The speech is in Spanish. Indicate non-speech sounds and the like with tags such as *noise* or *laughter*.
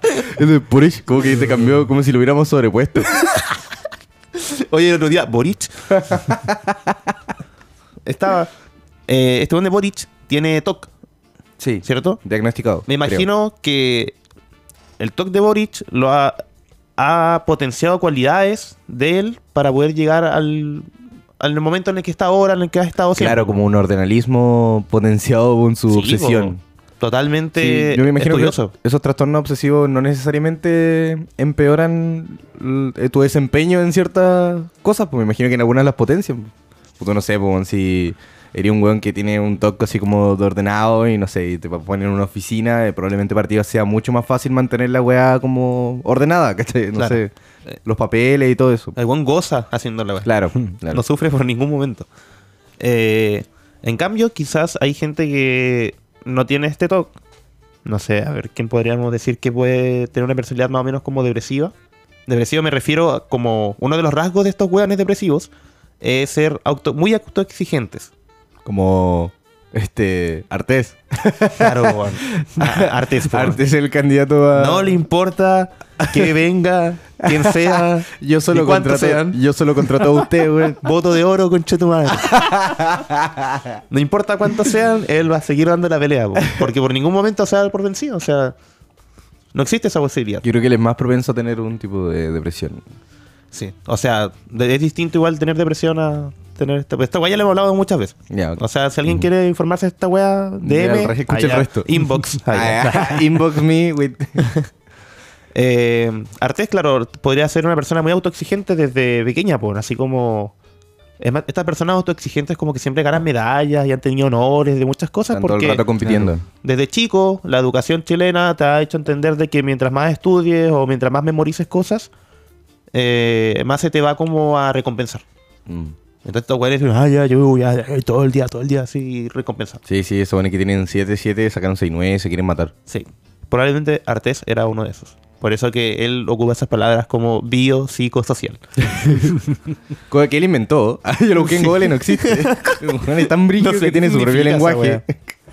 Es de Purish, como que se cambió como si lo hubiéramos sobrepuesto. *laughs* Oye, el otro día, *laughs* Boric. Estaba... eh, este buen de Boric tiene TOC, Sí. ¿cierto? Diagnosticado. Me imagino que el TOC de Boric lo ha ha potenciado cualidades de él para poder llegar al, al momento en el que está ahora, en el que ha estado siempre. Claro, como un ordenalismo potenciado con su Sí, obsesión. po. Totalmente Sí, yo me imagino este estudioso. que esos trastornos obsesivos no necesariamente empeoran l- eh, tu desempeño en ciertas cosas, pues me imagino que en algunas las potencian. Puto, no sé, pues, weón, si eres un weón que tiene un toque así como de ordenado y no sé, y te pa- ponen en una oficina, eh, probablemente para ti sea mucho más fácil mantener la weá como ordenada, *laughs* ¿cachai? No Claro. sé, los papeles y todo eso. El buen goza haciéndole la wea. *laughs* Claro, claro. No sufre por ningún momento. Eh, en cambio, quizás hay gente que no tiene este toque. No sé, a ver, ¿quién podríamos decir que puede tener una personalidad más o menos como depresiva? Depresivo me refiero a como uno de los rasgos de estos hueones depresivos es ser auto- muy autoexigentes. Como este *laughs* Artés. Claro, weón. A- Artes, weón. Artés es el candidato a No le importa que venga quien sea. Ah, Yo ¿Y solo cuántos contrato, sean? yo solo contrato a usted, güey. Voto de oro, concha tu madre. *laughs* No importa cuántos sean, él va a seguir dando la pelea, po, porque por ningún momento se va a dar por vencido. O sea, no existe esa posibilidad. *laughs* Yo creo que él es más propenso a tener un tipo de depresión. Sí. O sea, de- es distinto igual tener depresión a tener esta. Esta weá ya la hemos hablado muchas veces. Ya, ok. O sea, si alguien quiere informarse de esta weá, DM. Ya, el re- escucha el allá, resto. *laughs* Inbox. allá. Ah, Inbox me *laughs* with... Eh, Artés, claro, podría ser una persona muy autoexigente desde pequeña, pues, así como... Es más, estas personas autoexigentes como que siempre ganan medallas y han tenido honores de muchas cosas Están todo el porque rato compitiendo. desde chico la educación chilena te ha hecho entender de que mientras más estudies o mientras más memorices cosas, eh, más se te va como a recompensar. Mm. Entonces estos güeyes dicen, ah, ya, yo, ya, ya, todo el día, todo el día así recompensar. Sí, sí, eso bueno que tienen 7-7, sacaron 6-9, se quieren matar. Sí. Probablemente Artés era uno de esos. Por eso que él ocupa esas palabras como bio, psicosocial. Cosa que él inventó. *laughs* Ah, yo lo busqué en Google y no *laughs* existe. Bueno, es tan brillo No sé que qué tiene su propio significa esa lenguaje.